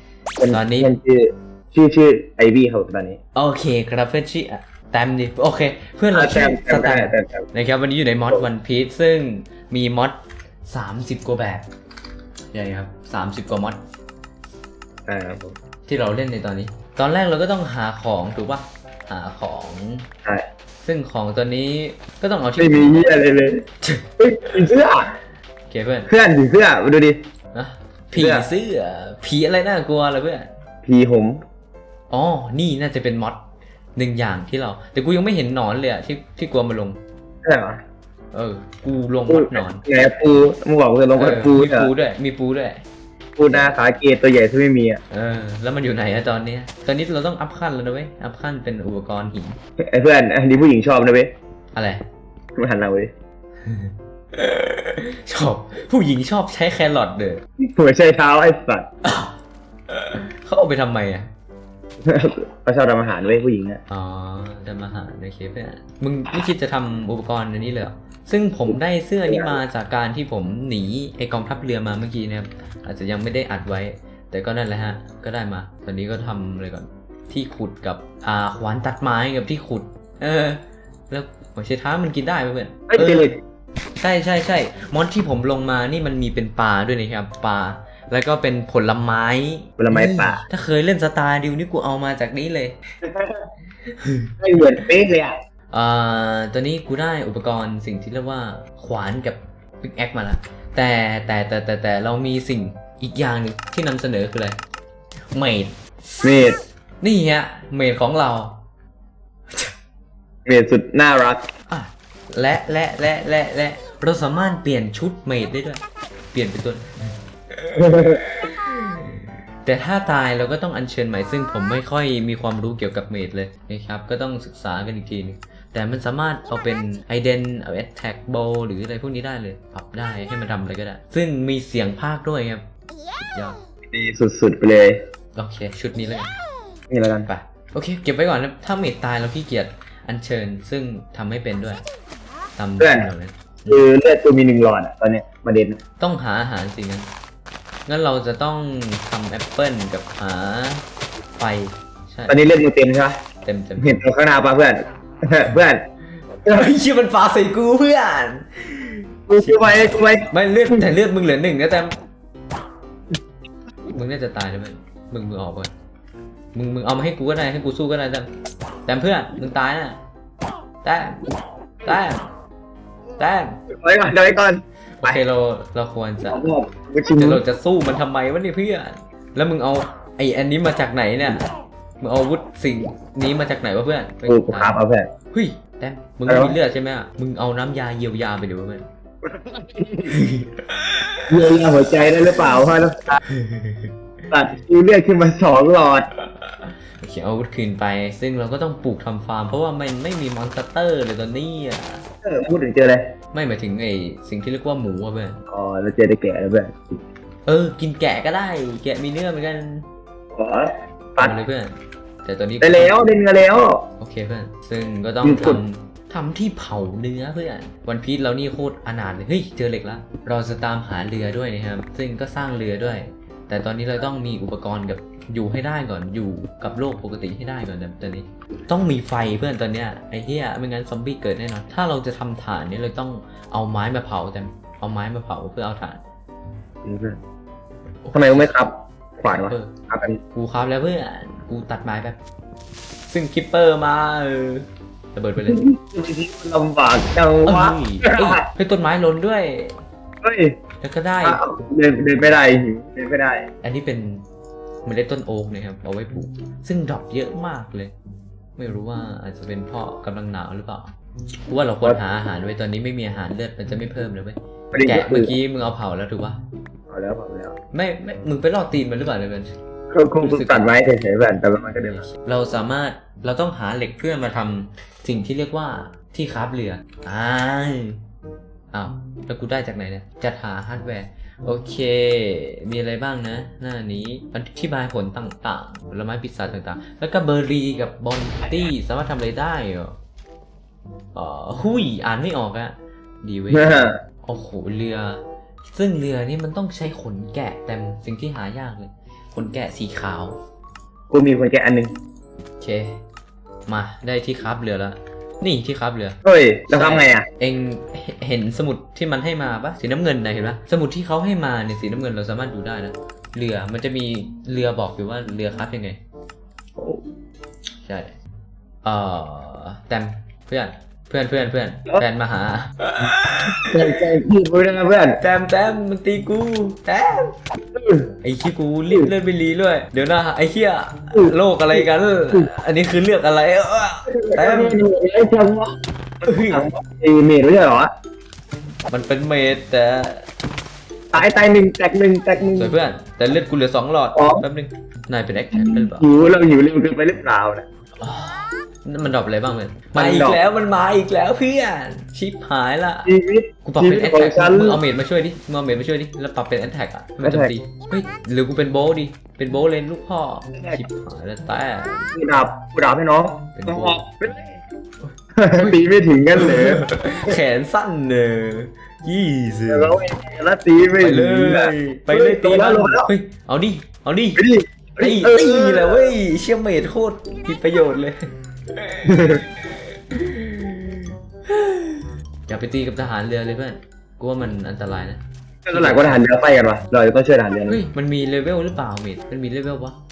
ตอนนี้เพื่ชื่อชื่อชื่อไอวี่ครับตอนนี้ โอเคครับเพื่อนชื่ออะแตมดิโอเค เพื่อนเราชื่อสแตมแต่แต่นะครับวันนี้อยู่ในมอสวันพีซซึ่งมีมอส30กว่าแบบใช่ครับ30กว่ามอสอ่าครับผมที่เราเล่นในตอนนี้ ตอนแรกเราก็ต้องหาของถูกปะ หาของใช่ซึ่งของตัวนี้ก็ต้องเอาที่ไม่มีเหี้ยอะไรเลยเฮ้ยผีเสื้อโอเคเพื่อนเพื่อนผีเสื้อมาดูดินะผีเสื้อผีอะไรน่ากลัวเลยเพื่อนผีหมอ๋อนี่น่าจะเป็นมอดหนึ่งอย่างที่เรา แต่กูยังไม่เห็นหนอนเลยอะที่ที่กลัวมาลงใช่เหรอเออ กูลงมอดหนอนไหนปูมึงบอกเลยลงเอกับอปูมีเหรอปูด้วย มีปูด้วย ปูนาขาเกตตัวใหญ่ที่ไม่มีอะเออ แล้วมันอยู่ไหนอะตอนเนี้ยตอนนี้เราต้องอัพขั้นแล้วนะเว้ย อัพขั้นเป็นอุปกรณ์หิน ไอเพื่อนอันนี้ผู้หญิงชอบนะเว้ยอะไร มาหันเราเลยชอบ ผู้หญิงชอบใช้แครอทเด้อหัวใช้เท้าไอ้สัตว์เขาเอาไปทำไมอะเขาชอบทำอาหารเว้ยผู้หญิงอะอ๋อทำอาหารในเคฟเนี่ยมึงไม่คิดจะทำอุปกรณ์อันนี้เลยเหรอ ซึ่งผมได้เสื้อนี้มาจากการที่ผมหนีไอกองทัพเรือมาเมื่อกี้นะครับ อาจจะยังไม่ได้อัดไว้ แต่ก็นั่นแหละฮะ ก็ได้มา ตอนนี้ก็ทำอะไรก่อน ที่ขุดกับอ่าขวานตัดไม้กับที่ขุด เออ แล้วหัวไชเท้ามันกินได้ไหมเพื่อนไม่เจอเลยใช่ใช่ใช่มอนที่ผมลงมานี่มันมีเป็นปลาด้วยนะครับปลาแล้วก็เป็นผลไม้ผลไม้ป่า ถ้าเคยเล่นสตาร์ดิวนี่กูเอามาจากนี้เลยไม่เหมือนเป๊ะเลยอะ อ่าตอนนี้กูได้อุปกรณ์สิ่งที่เรียกว่าขวานกับปิกแอคมาแล้วแต่แต่แต่แต่แต่เรามีสิ่งอีกอย่างหนึ่งที่นำเสนอคืออะไรเมดเมดนี่ฮะเมดของเรา เมดสุดน่ารัก อะและและและและและเราสามารถเปลี่ยนชุดเมดได้ด้วย เปลี่ยนเป็นตัว แต่ถ้าตายเราก็ต้องอัญเชิญใหม่ซึ่งผมไม่ค่อยมีความรู้เกี่ยวกับเมดเลยนะครับ ก็ต้องศึกษากันอีกทีหนึง แต่มันสามารถเอาเป็นไอเดนเอาแอตแทกโบหรืออะไรพวกนี้ได้เลย ปรับได้ให้มันทำอะไรก็ได้ ซึ่งมีเสียงภาคด้วยครับสุดยอดดีสุดๆไปเลย โอเค ชุดนี้เลยนี่แล้วกันไปโอเค เก็บไว้ก่อนนะถ้าเมดตายเราขี้เกียจอัญเชิญ ซึ่งทำไม่เป็นด้วยตามแบบนั้นคือเลือดกูมีหนึ่งหลอดอะตอนเนี้ยประเด็นต้องหาอาหารสิงั้นงั้นเราจะต้องทำแอปเปิลกับหาไฟใช่ตอนนี้เลือดกูเต็มใช่ไหมเต็มเต็มเห็นตรงข้างหน้าป่ะเพื่อน เพื่อนเฮ้ยเชี่ยมันปาใส่กูเพื่อนกูกูไปกูไปไม่เลือดแต่เลือดมึงเหลือหนึ่งนะแต่มึงน่าจะตายแล้วมึงมึงมึงออกไปมึงมึงเอามาให้กูก็ได้ให้กูสู้ก็ได้แต่แต่เพื่อนมึงตายนะแต่แต่แต่ไว้ก่อนเดี๋ยวไว้ก่อนโอเคเราเราควรจะขอบอกกูชิมแต่เราจะสู้มันทำไมวะเนี่ยเพื่อนแล้วมึงเอาไอ้อันนี้มาจากไหนเนี่ย มึงเอาอาวุธสิ่งนี้มาจากไหนวะเพื่อนกูกูขับเอาเพื่อน เฮ้ยแต้มมึงอะไรไม่วะมีเลือดใช่ไหมอะมึงเอาน้ำยาเยียวยาไปเดี๋ยวเพื่อน เยียวยาหัวใจได้หรือเปล่าพ่อแล้วตัดกูเลือดขึ้นมาสองหลอด โอเคเอาอาวุธคืนไป ซึ่งเราก็ต้องปลูกทำฟาร์ม เพราะว่ามันไม่มีมอนสเตอร์เลยตอนนี้อะเออพูดถึงเจอเลยไม่หมายถึงไอ้สิ่งที่เรียกว่าหมูอะเพื่อน อ๋อเราเจอได้แก่แล้วเพื่อนเออ กินแกะก็ได้ แกะมีเนื้อเหมือนกัน ขอ ปัดเอาเลยเพื่อน แต่ตอนนี้ได้แล้วได้เงินแล้ว โอเคเพื่อน ซึ่งก็ต้องยืดทสุดำทำที่เผาเนื้อเพื่อน วันพีชเรานี่โคตรอนาถเลย เฮ้ย เจอเหล็กแล้วเราจะตามหาเรือด้วยนะครับ ซึ่งก็สร้างเรือด้วย แต่ตอนนี้เราต้องมีอุปกรณ์กับอยู่ให้ได้ก่อน อยู่กับโลกปกติให้ได้ก่อนนะตอนนี้ ต้องมีไฟเพื่อนตอนเนี้ยไอ้เหี้ยไม่งั้นซอมบี้เกิดแน่นอน ถ้าเราจะทำถ่านเนี่ยเราต้องเอาไม้มาเผาแต่เอาไม้มาเผาเพื่อเอาถ่าน ทำไมกูไม่ขับ ขวานวะเออขับกันกูครับแล้วเพื่อนกูตัดไม้แบบ ซึ่งคิปเปอร์มาเออระเบิดไปเลยลำบากจังเอ้วะยเอ้ยให้ต้นไม้ล้นด้วยเฮ้ยแล้วก็ได้อ้าวเดินเดินไม่ได้เดินไม่ได้ อันนี้เป็นเมล็ดต้นโอ๊กนะครับเอาไว้ปลูกซึ่งดอกเยอะมากเลย ไม่รู้ว่าอาจจะเป็นเพราะกำลังหนาวหรือเปล่ากูว่าเราควรหาอาหารไว้ตอนนี้ไม่มีอาหารเลือดมันจะไม่เพิ่มเลยเว้ยประเด็นแกะก็คืเมื่ออกี้มึงเอาเผาแล้วถูกปะเอาแล้วเอาแล้ว ไม่ไม่มึงไปลอดตีนมันหรือเปล่าเลยมันคือคงตัดไม้เฉยๆแบบแต่ว่ามันก็เดินมาเราสามารถเราต้องหาเหล็กเพื่อมาทำสิ่งที่เรียกว่าที่คราฟเรืออ่าอ้าวแล้วกูได้จากไหนเนี่ยจัดหาฮาร์ดแวร์โอเค มีอะไรบ้างนะ หน้านี้อธิบายผลต่างๆผลไม้พิซซ่าต่างๆ แล้วก็เบอร์รี่กับบอนตี้สามารถทำอะไรได้เหรอเอ่อหุยอ่านไม่ออกอะดีเว้ยโอ้โห เรือ ซึ่งเรือนี่มันต้องใช้ขนแกะแต่สิ่งที่หายากเลย ขนแกะสีขาว กูมีคนแกะอันหนึงโอเค มาได้ที่คราบเรือแล้ว นี่ที่คราบเรือ เฮ้ยแล้วทำไงอะ เองเห็นเห็นสมุดที่มันให้มาปะสีน้ำเงินนะเห็นปะสมุดที่เขาให้มาเนี่ยสีน้ำเงินเราสามารถดูได้นะเรือมันจะมีเรือบอกอยู่ว่าเรือครับยังไง ใช่เอ่อแตมเพื่อน เพื่อนเพื่อนเพื่อนแฟนมาหาใช่ใช่พี่พูดนะเพื่อนแตมแตมมันตีกูแตมไอ้ขี้ยกูรีบเลื่อนไปรีด้วย เดี๋ยวนะไอ้เหี้ยโลกอะไรกัน อันนี้คือเลือกอะไรเออแตมไอ้จังวะไอ้เมดไม่ใช่เหรอมันเป็นเมดแต่ตายตายหนึ่งแตกหนึ่งแตกหนึ่งสวยเพื่อน แต่เลือดกูเหลือสองหลอดอ๋อแป๊บนึงนายเป็นแอคแท็กเป็นเปล่าหิวเราหิวเร็วเกินไปหรือเปล่านะนั่น มันดรอปอะไรบ้างเพื่อนมัมานอีดรกอปแล้วมันมาอีกแล้วเพื่อนชิปหายละชีวิตกูปรับชีเป็วินตแอคของแท็กฉันมึงเอาเมดมาช่วยดิมึงเอาเมดมาช่วยดิแล้วปรับเป็นแอคแท็กอะไม่โจมตีเฮ้ยหรือกูเป็นโบลดิเป็นโบลเลนลูกพ่อชิปหายแล้วแต่กูดับกูดับให้น้องเป็นน้องโบออกตีไม่ถึงกันเลยแขนสั้นเนอะยี่สิบแล้วแล้วตีไม่ไปเลถึงอะยไปเลยตีแล้มัวนลงแล้วเฮ้ยเอาดิเอาดิไปดิไอ้เออตีแหละเว้ยเชี่ยเมดโคตรมีประโยชน์เลย อย่าไปตีกับทหารเรือเลยเพื่อนกูว่ามันอันตรายนะก็หลายคนทหารเรือไฟกันวะเราจะต้องช่วยทหารเรือนะเฮ้ยมันมีเลเวลหรือเปล่าเมดมันมีเลเวลปะ